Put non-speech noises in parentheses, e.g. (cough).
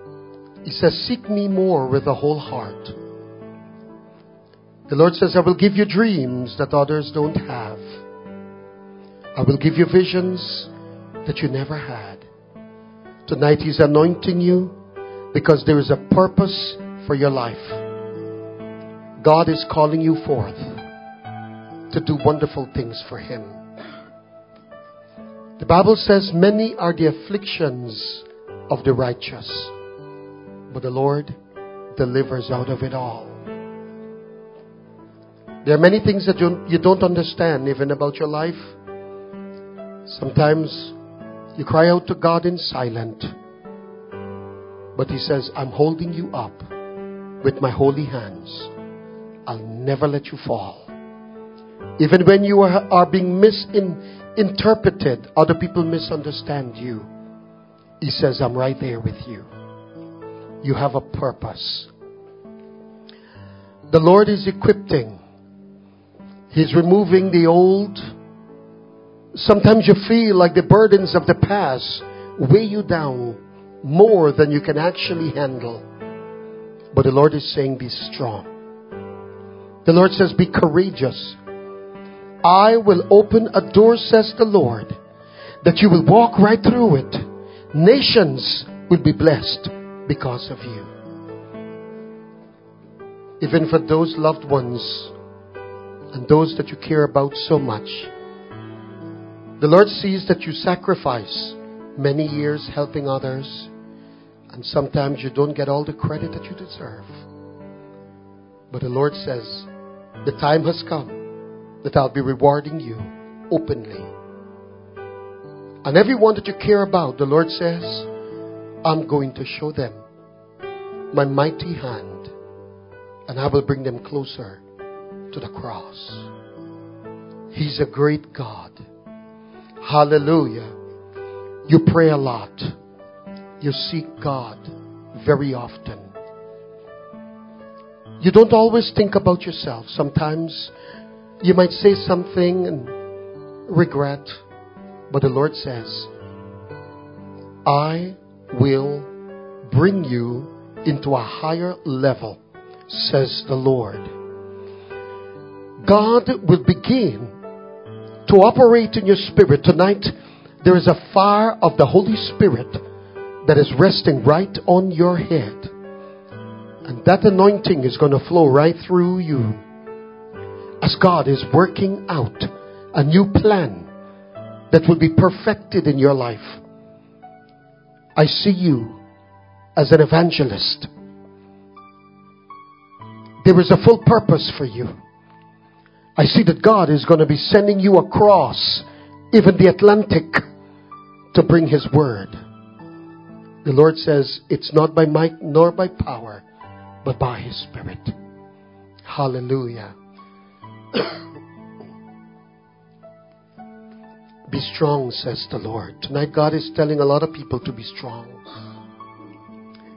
He says, Seek me more with a whole heart. The Lord says, I will give you dreams that others don't have. I will give you visions that you never had. Tonight, He's anointing you because there is a purpose for your life. God is calling you forth to do wonderful things for Him. The Bible says, Many are the afflictions of the righteous, but the Lord delivers out of it all. There are many things that you, you don't understand, even about your life. Sometimes you cry out to God in silent, but He says, I'm holding you up with my holy hands. I'll never let you fall. Even when you are, are being misinterpreted, other people misunderstand you, He says, I'm right there with you. You have a purpose. The Lord is equipping. He's removing the old. Sometimes you feel like the burdens of the past weigh you down more than you can actually handle. But the Lord is saying, be strong. The Lord says, be courageous. I will open a door, says the Lord, that you will walk right through it. Nations will be blessed because of you. Even for those loved ones and those that you care about so much, the Lord sees that you sacrifice many years helping others, and sometimes you don't get all the credit that you deserve. But the Lord says, The time has come that I'll be rewarding you openly. And everyone that you care about, the Lord says, I'm going to show them my mighty hand, and I will bring them closer to the cross. He's a great God. Hallelujah. You pray a lot. You seek God very often. You don't always think about yourself. Sometimes you might say something and regret, but the Lord says, I will bring you into a higher level, says the Lord. God will begin to operate in your spirit. Tonight, there is a fire of the Holy Spirit that is resting right on your head. And that anointing is going to flow right through you as God is working out a new plan that will be perfected in your life. I see you as an evangelist. There is a full purpose for you. I see that God is going to be sending you across even the Atlantic to bring His word. The Lord says, It's not by might nor by power, but by His Spirit. Hallelujah. (coughs) be strong, says the Lord. Tonight, God is telling a lot of people to be strong.